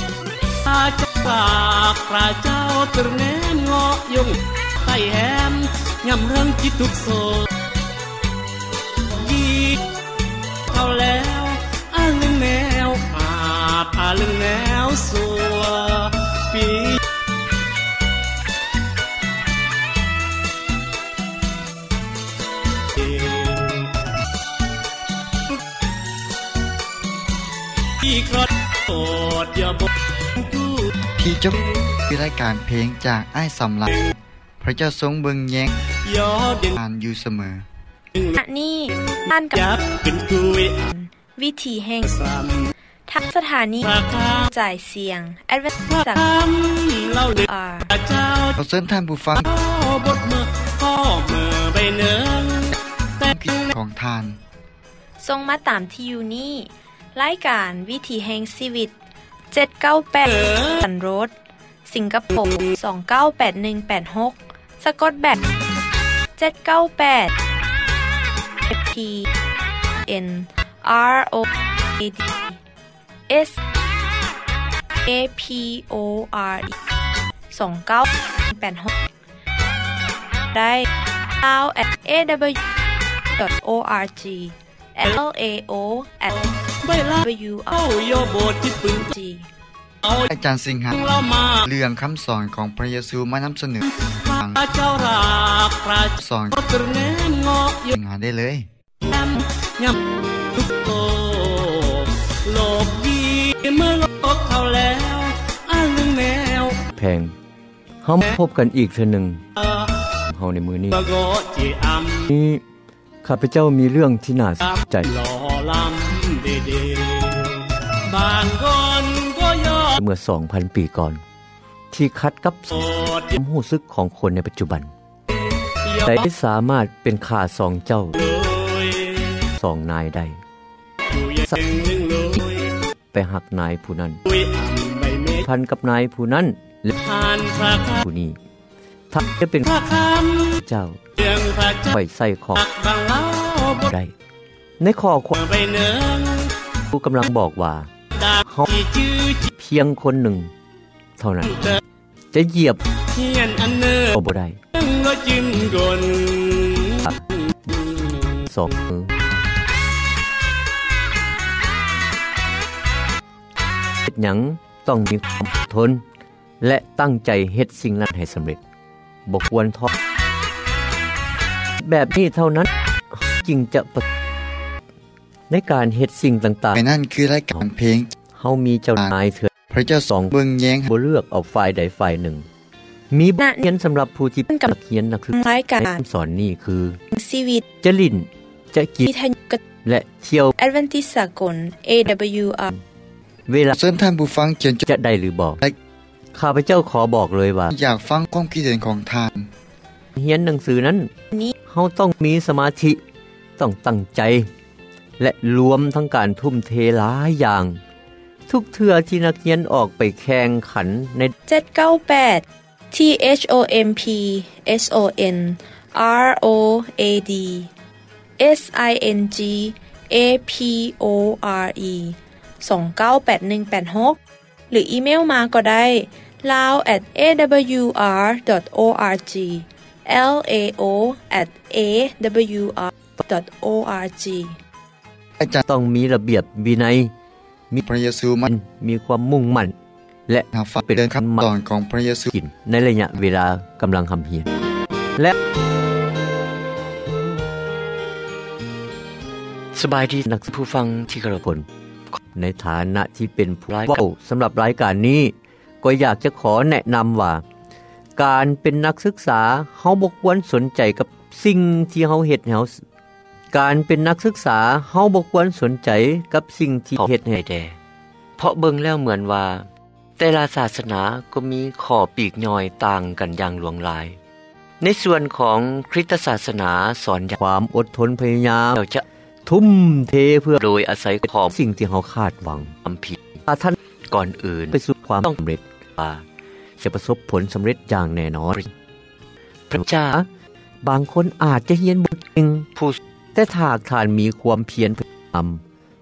ตาจะปากพระเจ้าตรแนมเงาะยงไต่แหมยำเรื่องจิตทุกโศกยีเข้าแล้วอาลึงแนวอาบอาลึงแนวสัวปี ที่ครอดโอดอย่าบอกกู ที่จบคือรายการเพลงจากไอ้ายสำลักพระเจ้าทรงเบิงแยง ยอเด่น อ่านอยู่เสมอ ณนี่ท่านกับ ยับเป็นกุย วิถีแห่ง สาม ทั้งสถานี พระค จ่ายเสียงแอดเวน ำพระ จาก คำเล่าเด็ก อา พระเจ้า เราเชิญท่านผู้ฟัง เจ้าบทมือพ่อมือใบเนืองแต่ ของทาน ทรงมาตามที่อยู่นี่รายการวิถีแห่งชีวิต 798สันโรดสิงคโปร์298186 สะกดแบบ 798 T N R O A D S A P O R E 2986 ได้ now at aw.org l a o at ใบเล่า w r เอ้าโยโบทที่ปึง g เอา อาจารย์สิงหา เล่ามา เรื่องคำสอนของพระเยซูมานำเสนอ พระเจ้ารักพระ สอน เจ้าตรแนมเงาะย สิ ง งหาได้เลย แอมยำทุกโตโลกดีเมื่อโลกเขาแล้วอันแนว แพงเฮามาพบกันอีกเทื่อหนึ่งเฮาในมือนี้ บะโกจีอัม นี้ข้าพเจ้ามีเรื่องที่น่าสนใจ หล่อลำเดเดบางคนก็ยอม เมื่อ 2,000 ปีก่อน ที่คัดกับ โอด ความรู้สึกของคนในปัจจุบัน แต่ได้สามารถเป็นข่าสองเจ้า เลย สองนายได้ อยู่อยังหนึ่งเลย ไปหักนายผู้นั้น คุยอัมไม่เมฆ พันกับนายผู้นั้นและ ทานพระค ผู้นี้ถ้าจะเป็น ำพระคำ เจ้า เรื่องพระเจ้า ไปใส่ของ ตักบางเล่าบท ได้ ในข้อความ ไปเนือง ผู้กำลังบอกว่า ดาบที่จื้อจิ เพียงคนหนึ่ง เท่านั้น เตอ จะเหยียบ เทียนอันเนื้อ ก็บ่ได้ ก็จิ้มกล สองมือเฮ็ดหยังต้องมีความอดทน และตั้งใจเฮ็ดสิ่งนั้นให้สำเร็จบ่ควรท้อแบบนี้เท่านั้นจึงจะประในการเฮ็ดสิ่งต่าง ไปนั่นคือรายการเพลง ๆเฮามีเจ้านายเถิด พระเจ้าทรงเบิงแยง บ่เลือกเอาฝ่ายใดฝ่ายหนึ่ง มีบทเรียนสำหรับผู้ที่เป็นนักเรียนนักศึกษาร ายการ ในคำสอนนี้คือ ชีวิต จะลิ้นจะกิน วิทยุกระ และเที่ยว แอดเวนทิสสากล AWR เวลา เชิญท่านผู้ฟังเขียนจด จะได้หรือบอก ได้ ข้าพเจ้าขอบอกเลยว่า อยากฟังความคิดเห็นของทาน เฮียนหนังสือนั้น นี้ เฮาต้องมีสมาธิ ต้องตั้งใจ และรวมทั้งการทุ่มเทหลายอย่าง ทุกเทื่อที่นักเรียนออกไปแข่งขันใน 798 T H O M P S O N R O A D S I N G A P O R E 298186 หรืออีเมลมาก็ได้ lao at awr.org lao at awr.org อาจารย์ ต้องมีระเบียบวินัย พระเยซูมั มันนมีความมุ่งมั่น และ หาฟังเดินคำสอนของพระเยซู กินในระยะเวลากำลังทำเฮียน และสบายดีนักผู้ฟังที่กระผล ในฐานะที่เป็นผู้ร้ายเว้าสำหรับรายการนี้ ก็อยากจะขอแนะนำว่า การเป็นนักศึกษาเฮาบ่ควรสนใจกับสิ่งที่เฮาเฮ็ดให้เฮาการเป็นนักศึกษาเฮาบ่ควรสนใจกับสิ่งที่เฮ็ดให้แด่เพราะเบิ่งแล้วเหมือนว่า แต่ละศาสนาก็มีขอปีกย่อยต่างกันอย่างหลวงหลาย ในส่วนของคริสตศาสนาสอนความอดทนพยายามเราจะทุ่มเทเพื่อโดยอาศัยของสิ่งที่เขาคาดหวังอำผิดถ้าท่านก่อนอื่นไปสู่ความต้องสำเร็จว่าจะประสบผลสำเร็จอย่างแน่นอนพระเจ้า บางคนอาจจะเฮียนบ่เก่งผู้แต่ถากทานมีความเพียรพยายาม